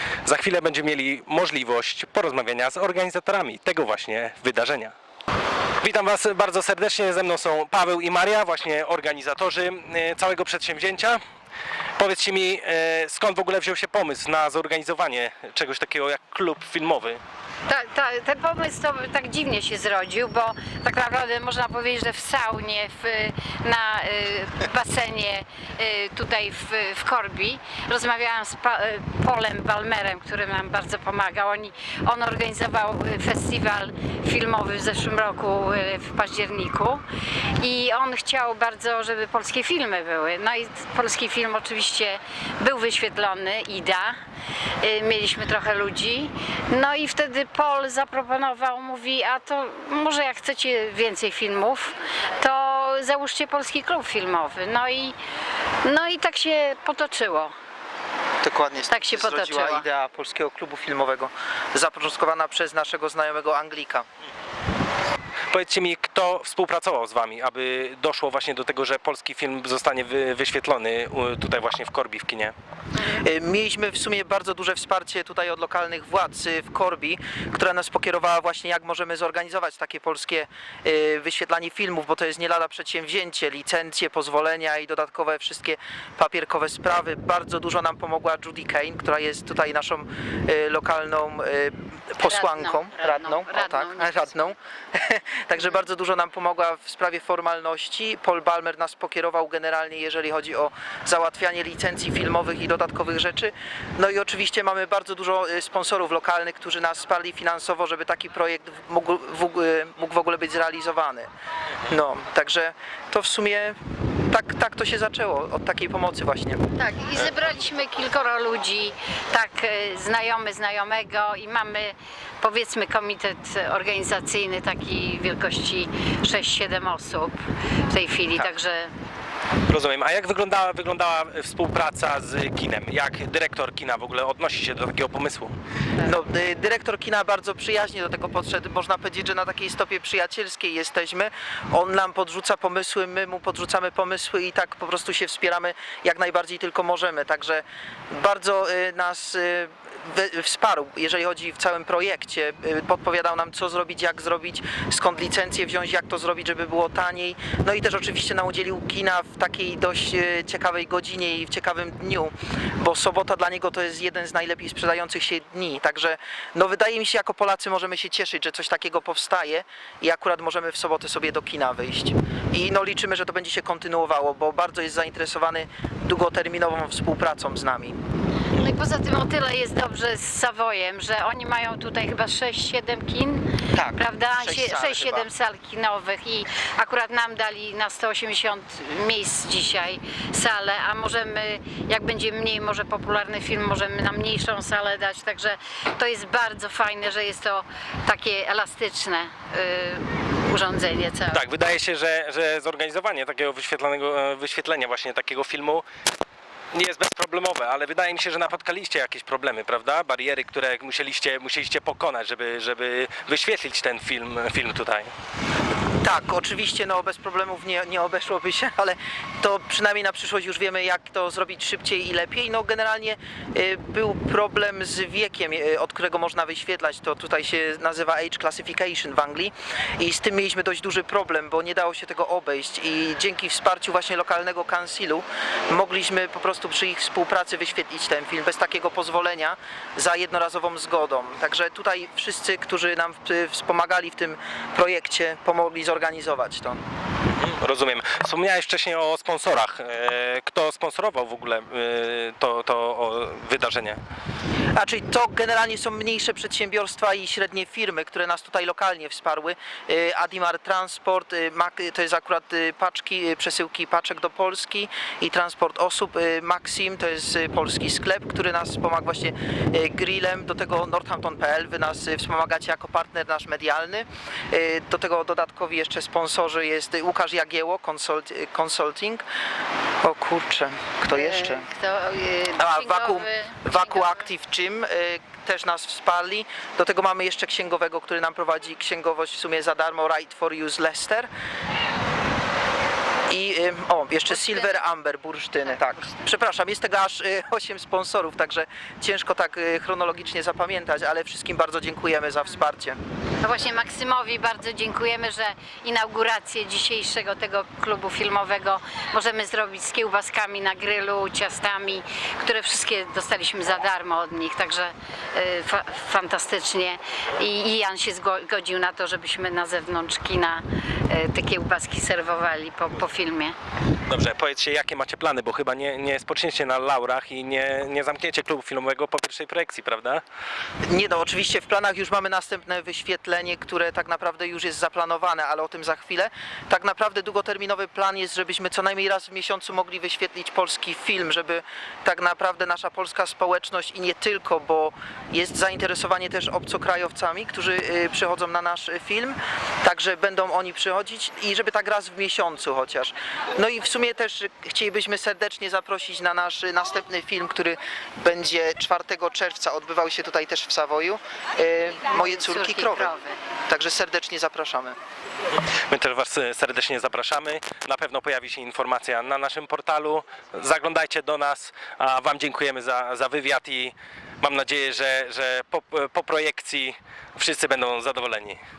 Za chwilę będziemy mieli możliwość porozmawiania z organizatorami tego właśnie wydarzenia. Witam Was bardzo serdecznie. Ze mną są Paweł i Maria, właśnie organizatorzy e, całego przedsięwzięcia. Powiedzcie mi, e, skąd w ogóle wziął się pomysł na zorganizowanie czegoś takiego jak klub filmowy? Ta, ta, ten pomysł to tak dziwnie się zrodził, bo tak naprawdę można powiedzieć, że w saunie, w, na y, basenie y, tutaj w, w Korbi rozmawiałam z pa, y, Polem Balmerem, który nam bardzo pomagał. On organizował festiwal filmowy w zeszłym roku w październiku i on chciał bardzo, żeby polskie filmy były. No i polski film oczywiście był wyświetlony, Ida. Y, Mieliśmy trochę ludzi. No i wtedy Paul zaproponował, mówi, a to może jak chcecie więcej filmów, to załóżcie polski klub filmowy. No i, no i tak się potoczyło. Dokładnie, Tak się zrodziła potoczyło. idea Polskiego Klubu Filmowego, zapoczątkowana przez naszego znajomego Anglika. Powiedzcie mi, kto współpracował z Wami, aby doszło właśnie do tego, że polski film zostanie wy, wyświetlony tutaj właśnie w Korbi w kinie? Y, Mieliśmy w sumie bardzo duże wsparcie tutaj od lokalnych władz y, w Korbi, która nas pokierowała właśnie jak możemy zorganizować takie polskie y, wyświetlanie filmów, bo to jest nie lada przedsięwzięcie, licencje, pozwolenia i dodatkowe wszystkie papierkowe sprawy. Bardzo dużo nam pomogła Judy Kane, która jest tutaj naszą lokalną posłanką, Radną, radną, radną, o tak, radną. Także bardzo dużo nam pomogła w sprawie formalności. Paul Balmer nas pokierował generalnie, jeżeli chodzi o załatwianie licencji filmowych i dodatkowych rzeczy. No i oczywiście mamy bardzo dużo y, sponsorów lokalnych, którzy nas wsparli finansowo, żeby taki projekt mógł y, mógł w ogóle być zrealizowany. No, także to w sumie tak, tak to się zaczęło, od takiej pomocy właśnie. Tak, i zebraliśmy kilkoro ludzi, tak e, znajomy znajomego i mamy powiedzmy komitet organizacyjny takiej wielkości 6-7 osób w tej chwili, Tak. także Rozumiem. A jak wyglądała, wyglądała współpraca z kinem? Jak dyrektor kina w ogóle odnosi się do takiego pomysłu? No, y, dyrektor kina bardzo przyjaźnie do tego podszedł. Można powiedzieć, że na takiej stopie przyjacielskiej jesteśmy. On nam podrzuca pomysły, my mu podrzucamy pomysły i tak po prostu się wspieramy jak najbardziej tylko możemy. Także bardzo y, nas y, wsparł, jeżeli chodzi w całym projekcie. Y, Podpowiadał nam, co zrobić, jak zrobić, skąd licencję wziąć, jak to zrobić, żeby było taniej. No i też oczywiście nam udzielił kina w takiej dość y, ciekawej godzinie i w ciekawym dniu, bo sobota dla niego to jest jeden z najlepiej sprzedających się dni. Także no wydaje mi się, jako Polacy możemy się cieszyć, że coś takiego powstaje i akurat możemy w sobotę sobie do kina wyjść. I no liczymy, że to będzie się kontynuowało, bo bardzo jest zainteresowany długoterminową współpracą z nami. I poza tym o tyle jest dobrze z Savoyem, że oni mają tutaj chyba 6-7 kin, Tak, prawda? sześć sal 6-7 chyba. sal kinowych i akurat nam dali na 180 miejsc dzisiaj salę, a możemy, jak będzie mniej może popularny film, możemy na mniejszą salę dać, także to jest bardzo fajne, że jest to takie elastyczne y, urządzenie całe. Tak, wydaje się, że, że zorganizowanie takiego wyświetlonego, e, wyświetlenia właśnie takiego filmu nie jest bezproblemowe, ale wydaje mi się, że napotkaliście jakieś problemy, prawda? Bariery, które musieliście, musieliście pokonać, żeby, żeby wyświetlić ten film, film tutaj. Tak, oczywiście no, bez problemów nie, nie obeszłoby się, ale to przynajmniej na przyszłość już wiemy, jak to zrobić szybciej i lepiej. No generalnie y, był problem z wiekiem, y, od którego można wyświetlać. To tutaj się nazywa age classification w Anglii i z tym mieliśmy dość duży problem, bo nie dało się tego obejść i dzięki wsparciu właśnie lokalnego kansilu mogliśmy po prostu przy ich współpracy wyświetlić ten film bez takiego pozwolenia za jednorazową zgodą. Także tutaj wszyscy, którzy nam y, wspomagali w tym projekcie, pomogli zorganizować to. Rozumiem. Wspomniałeś wcześniej o sponsorach. E, Kto sponsorował w ogóle e, to, to wydarzenie? A czyli to generalnie są mniejsze przedsiębiorstwa i średnie firmy, które nas tutaj lokalnie wsparły. Y, Adimar Transport, to jest akurat paczki, przesyłki paczek do Polski i transport osób. Maxim to jest polski sklep, który nas wspomaga właśnie grillem. Do tego Northampton.pl, wy nas wspomagacie jako partner nasz medialny. Do tego dodatkowi jeszcze sponsorzy jest y, Łukasz Jagieło, Consult, Consulting. O kurczę, kto jeszcze? Kto, y, A, Vacu Active Gym y, też nas wsparli. Do tego mamy jeszcze księgowego, który nam prowadzi księgowość w sumie za darmo, Right for Use Leicester. I o, jeszcze Silver Amber bursztyny, tak. Przepraszam, jest tego aż 8 sponsorów, także ciężko tak chronologicznie zapamiętać, ale wszystkim bardzo dziękujemy za wsparcie. No właśnie Maksymowi bardzo dziękujemy, że inaugurację dzisiejszego tego klubu filmowego możemy zrobić z kiełbaskami na grylu, ciastami, które wszystkie dostaliśmy za darmo od nich, także y, fa- fantastycznie. I, I Jan się zgodził na to, żebyśmy na zewnątrz kina te kiełbaski serwowali po, po filmie. Dobrze, powiedzcie, jakie macie plany, bo chyba nie, nie spoczniecie na laurach i nie, nie zamkniecie klubu filmowego po pierwszej projekcji, prawda? Nie no, oczywiście w planach już mamy następne wyświetlenie, które tak naprawdę już jest zaplanowane, ale o tym za chwilę. Tak naprawdę długoterminowy plan jest, żebyśmy co najmniej raz w miesiącu mogli wyświetlić polski film, żeby tak naprawdę nasza polska społeczność i nie tylko, bo jest zainteresowanie też obcokrajowcami, którzy y, przychodzą na nasz film, także będą oni przychodzić i żeby tak raz w miesiącu chociaż. No i w sumie też chcielibyśmy serdecznie zaprosić na nasz następny film, który będzie 4 czerwca, odbywał się tutaj też w Sawoju. Y, Moje córki, Córki krowy. krowy. Także serdecznie zapraszamy. My też Was e, serdecznie zapraszamy. Na pewno pojawi się informacja na naszym portalu. Zaglądajcie do nas, a Wam dziękujemy za, za wywiad i mam nadzieję, że, że po, po projekcji wszyscy będą zadowoleni.